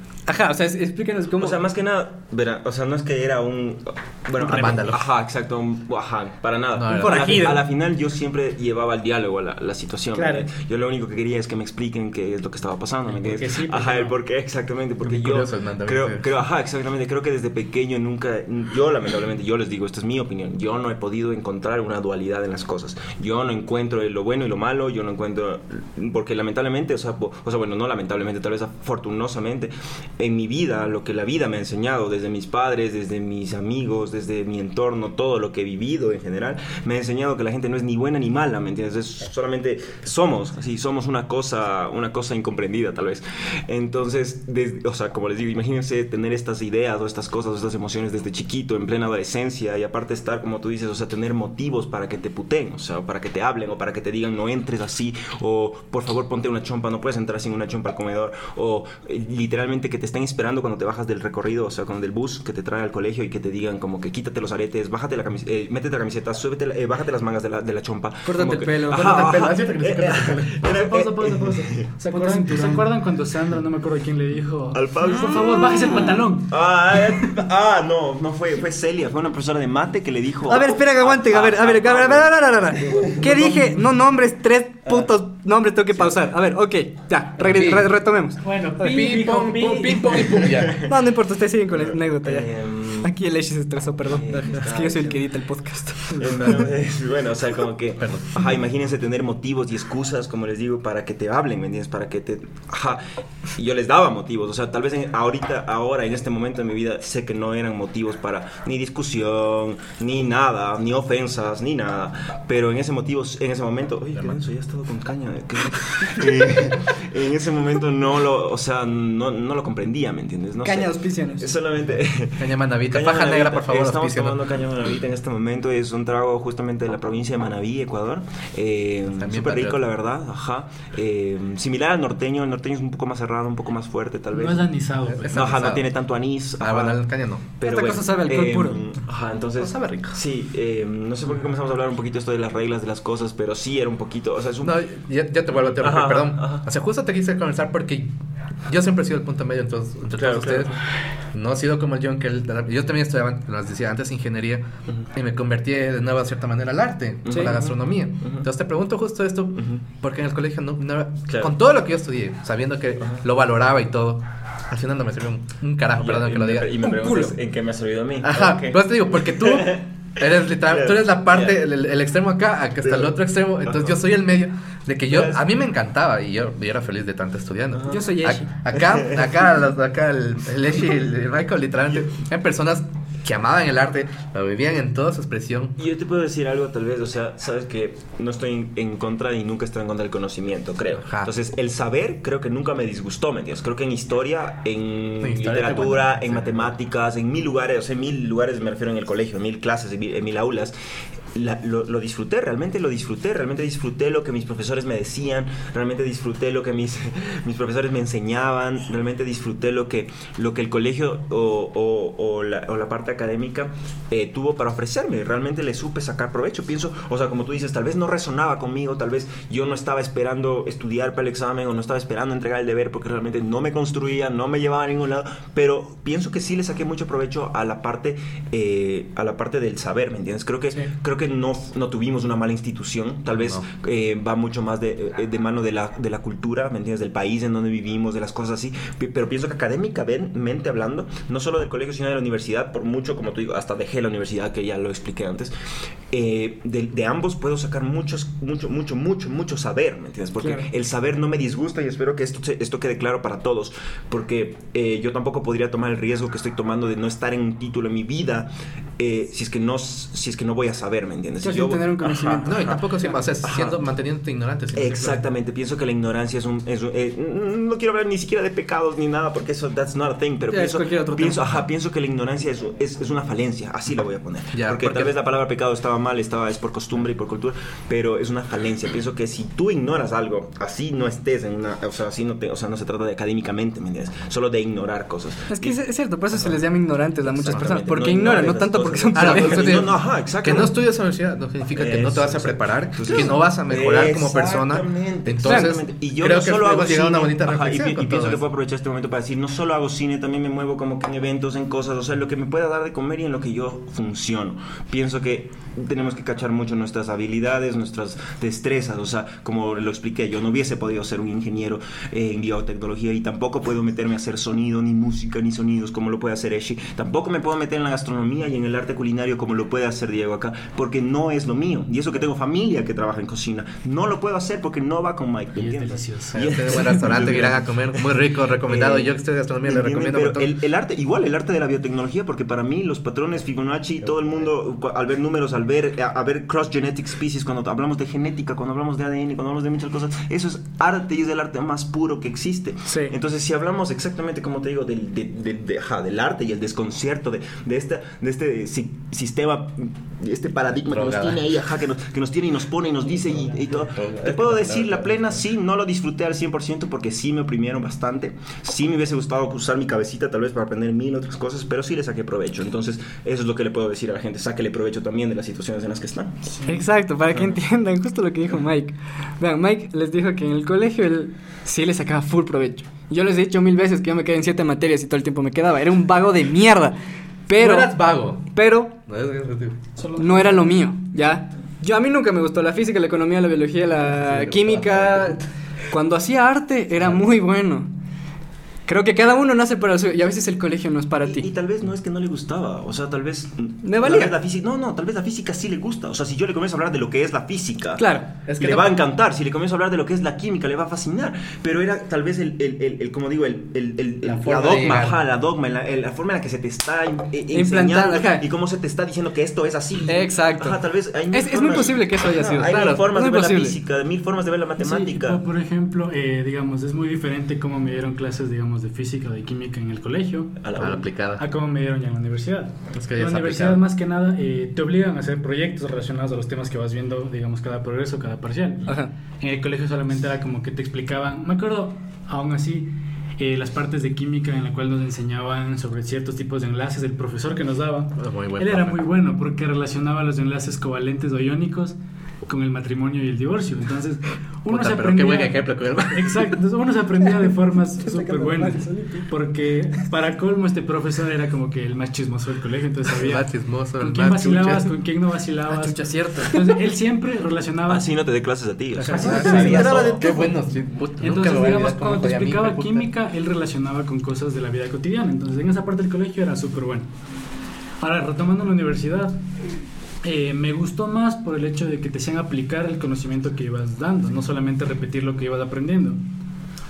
ajá, o sea, es- explícanos cómo O sea, más que nada, verá, o sea, no es que era un. Bueno, Un vándalo. Ajá, exacto, un, ajá, para nada. No, a, la, forajido. a la final yo siempre llevaba el diálogo a la, la situación. Claro. ¿verdad? Yo lo único que quería es que me expliquen qué es lo que estaba pasando, ¿me entiendes? qué sí, por ajá, qué el no. por qué, exactamente, porque yo curioso, creo, creo, ajá, exactamente, creo que desde pequeño nunca, yo lamentablemente, yo les digo, esta es mi opinión, yo no he podido encontrar una dualidad en las cosas. Yo no encuentro lo bueno y lo malo, yo no encuentro, porque lamentablemente, o sea, po- o sea, bueno, no lamentablemente, tal vez afortunosamente, en mi vida, lo que la vida me ha enseñado, desde mis padres, desde mis amigos, desde mi entorno, todo lo que he vivido en general, me ha enseñado que la gente no es ni buena ni mala, ¿me entiendes? Es solamente somos, así, somos una cosa, una cosa incomprendida tal vez. Entonces, des- o sea, como les digo, imagínense tener estas ideas o estas cosas o estas emociones desde chiquito, en plena adolescencia, y aparte estar, como tú dices, o sea, tener motivos para que te puteen, o sea, para que te hablen o para que te digan no entres así, o por favor ponte una chompa, no puedes entrar sin una chompa al comedor, o eh, literalmente que te te estén esperando cuando te bajas del recorrido, o sea, cuando del bus que te trae al colegio y que te digan como que quítate los aretes, bájate la camiseta, eh, métete la camiseta, súbete, eh, bájate las mangas de la, de la chompa. Córtate el pelo, córtate el pelo. Ah, eh, pausa, pausa, pausa. ¿Se acuerdan, cuando Sandra, no me acuerdo quién le dijo? Al Pablo. Por favor, bájese el ah. pantalón. Ah, ah, no, no fue, fue Celia, fue una profesora de mate que le dijo. A ver, espera que aguante, a ver, a ver, a ver, a ver, a ver, a ver. ¿Qué dije? No nombres tres ah. putos nombres, tengo que pausar. A ver, ok, ya, regre- re- retomemos. Bueno, Ping, pi, pong, pi, pum, ping, pong y pum, ya. No, no importa, ustedes siguen con la anécdota ya. Em, Aquí el Eshi se estresó, perdón. eh, Es que yo soy el que edita el podcast. Entonces, bueno, o sea, como que, Perdón. ajá, imagínense tener motivos y excusas, como les digo, para que te hablen, ¿me entiendes? Para que te, ajá, y yo les daba motivos, o sea, tal vez en- ahorita, ahora, en este momento de mi vida, sé que no eran motivos para ni discusión, ni nada, ni ofensas, ni nada, pero en ese motivo, en ese momento, oye, qué denso, ya he estado con caña, ¿qué? Eh, en ese momento no lo, o sea, no, no lo comprendía, ¿me entiendes? No. Caña auspicianos. Solamente... Caña manavita, Caña faja Manavita, negra, por favor, Estamos tomando caña manavita en este momento. Es un trago justamente de la provincia de Manabí, Ecuador. Eh, También Súper rico, la verdad. Ajá. Eh, similar al norteño. El norteño es un poco más cerrado, un poco más fuerte, tal vez. No es anisado. Es- pues. No, ajá, no tiene tanto anís. Ah, ajá. bueno, el caña no. Esta cosa sabe alcohol eh, puro. Ajá, entonces. No, sabe rico. Sí, eh, no sé por qué comenzamos a hablar un poquito esto de las reglas de las cosas, pero sí era un poquito. O sea, es un. No, ya, ya te vuelvo a interrumpir, Ajá, perdón. ajá. O sea, justo te quise conversar porque yo siempre he sido el punto medio entre, todos- entre Claro, todos ustedes. No he sido como el John, que él, yo también estudiaba, como les decía antes, ingeniería y me convertí de nuevo, a cierta manera, al arte, Sí. a la gastronomía. Ujú. Entonces te pregunto justo esto, porque en el colegio, no, no- Claro. con todo lo que yo estudié, sabiendo que lo valoraba y todo, al final no me sirvió un, un carajo, perdón que lo diga. Y me Un preguntas culo. en qué me ha servido a mí. Ajá, Ok. pues te digo, porque tú eres literal, tú eres la parte, el, el extremo acá, acá está el otro extremo, entonces Ajá. yo soy el medio, de que yo, Pues- a mí me encantaba y yo, yo era feliz de tanto estudiando. Ajá. Yo soy Eshi. Acá, acá, acá el, el Eshi y el Michael, literalmente, eran personas que amaban el arte, lo vivían en toda su expresión. Y yo te puedo decir algo, tal vez, o sea, sabes que no estoy en, contra y nunca estoy en contra del conocimiento, creo. Ajá. Entonces, el saber creo que nunca me disgustó, ¿me entiendes? Creo que en historia, en En historia literatura, en matemáticas, en mil lugares, o sea, en mil lugares me refiero en el colegio, en mil clases, en mil, en mil aulas, la- lo, lo disfruté, realmente lo disfruté, realmente disfruté lo que mis profesores me decían, realmente disfruté lo que mis, mis profesores me enseñaban, realmente disfruté lo que, lo que el colegio o, o- o la, o la parte académica eh, tuvo para ofrecerme, realmente le supe sacar provecho, pienso, o sea, como tú dices, tal vez no resonaba conmigo, tal vez yo no estaba esperando estudiar para el examen o no estaba esperando entregar el deber porque realmente no me construía, no me llevaba a ningún lado, pero pienso que sí le saqué mucho provecho a la parte, eh, a la parte del saber, ¿me entiendes? Creo que, Sí. creo que no, no tuvimos una mala institución, tal vez No. eh, va mucho más de, eh, de mano de la, de la cultura, ¿me entiendes? Del país en donde vivimos, de las cosas así, pero pienso que académicamente hablando, no solo del colegio, sino de la universidad, por mucho, como tú digo, hasta dejé la universidad, que ya lo expliqué antes, eh, de, de ambos puedo sacar muchos, mucho, mucho, mucho, mucho saber, ¿me entiendes? Porque Claro. el saber no me disgusta y espero que esto, esto quede claro para todos, porque eh, yo tampoco podría tomar el riesgo que estoy tomando de no estar en un título en mi vida eh, si es que no si es que no voy a saber, ¿me entiendes? Sí, Si sin tener un conocimiento. No, y tampoco siempre, o sea, siendo, manteniéndote ignorante. siempre. Exactamente, pienso que la ignorancia es un... es un- eh, mm, no quiero hablar ni siquiera de pecados ni nada, porque eso, that's not a thing, pero Ya, pienso, otro pienso, ajá, pienso que la ignorancia es, es, es una falencia, así la voy a poner. Ya, porque, porque- tal vez la palabra pecado estaba mal, estaba, es por costumbre y por cultura, pero es una falencia. Pienso que si tú ignoras algo, así no estés en una... O sea, así no, te, o sea, no se trata de académicamente, ¿me entiendes? Solo de ignorar cosas. Es que Y- es, cierto, por eso se les llama ignorantes a muchas personas. Porque no ignoran, no tanto porque son Ah, no, pues, No, no, ajá, Que exactamente. no estudias en la universidad no significa que no te vas a Eso, preparar, exacto. que no vas a mejorar como persona. Exactamente, Entonces, y yo creo no que solo hago hemos llegado a una cine, bonita ajá, y y, pienso que puedo aprovechar este momento para decir, no solo hago cine, también me muevo como que en eventos, en cosas, o sea, lo que me pueda dar de comer y en lo que yo funciono. Pienso que tenemos que cachar mucho nuestras habilidades, nuestras destrezas, o sea, como lo expliqué, yo no hubiese podido ser un ingeniero eh, en biotecnología y tampoco puedo meterme a hacer sonido, ni música, ni sonidos como lo puede hacer Eshi. Tampoco me puedo meter en la gastronomía y en el arte culinario como lo puede hacer Diego acá, porque no es lo mío. Y eso que tengo familia que trabaja en cocina, no lo puedo hacer porque no va con Mike. ¿me Y es delicioso. Eh, Tiene buen restaurante que irán a comer, muy rico, recomendado. Eh, Yo que estoy de gastronomía ¿me le recomiendo. un Pero el, el arte, igual el arte de la biotecnología, porque para mí los patrones Fibonacci, todo el mundo, al ver números, al ver, a, a ver cross genetic species, cuando hablamos de genética, cuando hablamos de ADN, cuando hablamos de muchas cosas, eso es arte y es el arte más puro que existe. Sí. Entonces, si hablamos exactamente, como te digo, del, de- de- de- ajá, del arte y el desconcierto de, de, esta, de este si- sistema, este paradigma que nos Drogada. tiene ahí, ajá, que nos, que nos tiene y nos pone y nos dice y, y todo. Te puedo decir, la plena sí, no lo disfruté al 100% porque sí me oprimieron bastante. Sí me hubiese gustado usar mi cabecita tal vez para aprender mil otras cosas, pero sí le saqué provecho. Entonces, eso es lo que le puedo decir a la gente. Sáquele provecho también de las situaciones en las que están. Exacto, para que entiendan justo lo que dijo Mike. Vean, Mike les dijo que en el colegio él sí le sacaba full provecho. Yo les he dicho mil veces que yo me quedé en siete materias y todo el tiempo me quedaba. Era un vago de mierda. Pero, no eras vago. pero No, era lo mío, ¿ya? Yo a mí nunca me gustó la física, la economía, la biología, la Sí, química. Cuando hacía arte era muy bueno. Creo que cada uno nace para suyo y a veces el colegio no es para Y, y ti. tal vez no es que no le gustaba, o sea, tal vez... Me tal valía. vez la física, no, no, tal vez la física sí le gusta. O sea, si yo le comienzo a hablar de lo que es la física, Claro. Es que le no- va a encantar. Si le comienzo a hablar de lo que es la química, le va a fascinar. Pero era tal vez el, el, el, el- como digo, el, el, el- La de dogma, ajá, la dogma, la, el- la forma en la que se te está eh, Implantando, ajá. y cómo se te está diciendo que esto es así. Exacto. Ajá, tal vez hay Es- es muy formas- posible que eso haya Ajá, sido, Hay claro, mil formas de ver la posible. física, mil formas de ver la Sí, matemática. o por ejemplo, eh, digamos, es muy diferente cómo me dieron clases, digamos, de física o de química en el colegio A la a la aplicada. a cómo me dieron ya en la universidad. Es que ya en la es universidad, aplicado. más que nada, eh, te obligan a hacer proyectos relacionados a los temas que vas viendo, digamos, cada progreso, cada parcial. Ajá. En el colegio solamente era como que te explicaban, me acuerdo, aún así, eh, las partes de química en la cual nos enseñaban sobre ciertos tipos de enlaces, el profesor que nos daba, muy buen él era muy bueno porque relacionaba los enlaces covalentes o iónicos con el matrimonio y el divorcio. Entonces, uno Puta, se pero qué aprendía... buen ejemplo el- Exacto, entonces uno se aprendía de formas súper buenas. Porque para colmo este profesor era como que el más chismoso del colegio, entonces sabía Más chismoso, con el quién más chucha. vacilabas, con quién no vacilabas. Ah, chucha, cierto. Entonces él siempre relacionaba... Así no te dé clases a ti. o sea. Ajá, sí, Ah, de Qué bueno, sí, nunca Entonces, me voy a digamos, cuando te mí, explicaba puta. química, él relacionaba con cosas de la vida cotidiana. Entonces, en esa parte del colegio era súper bueno. Ahora, retomando la universidad, eh, me gustó más por el hecho de que te hacían aplicar el conocimiento que ibas dando, no solamente repetir lo que ibas aprendiendo.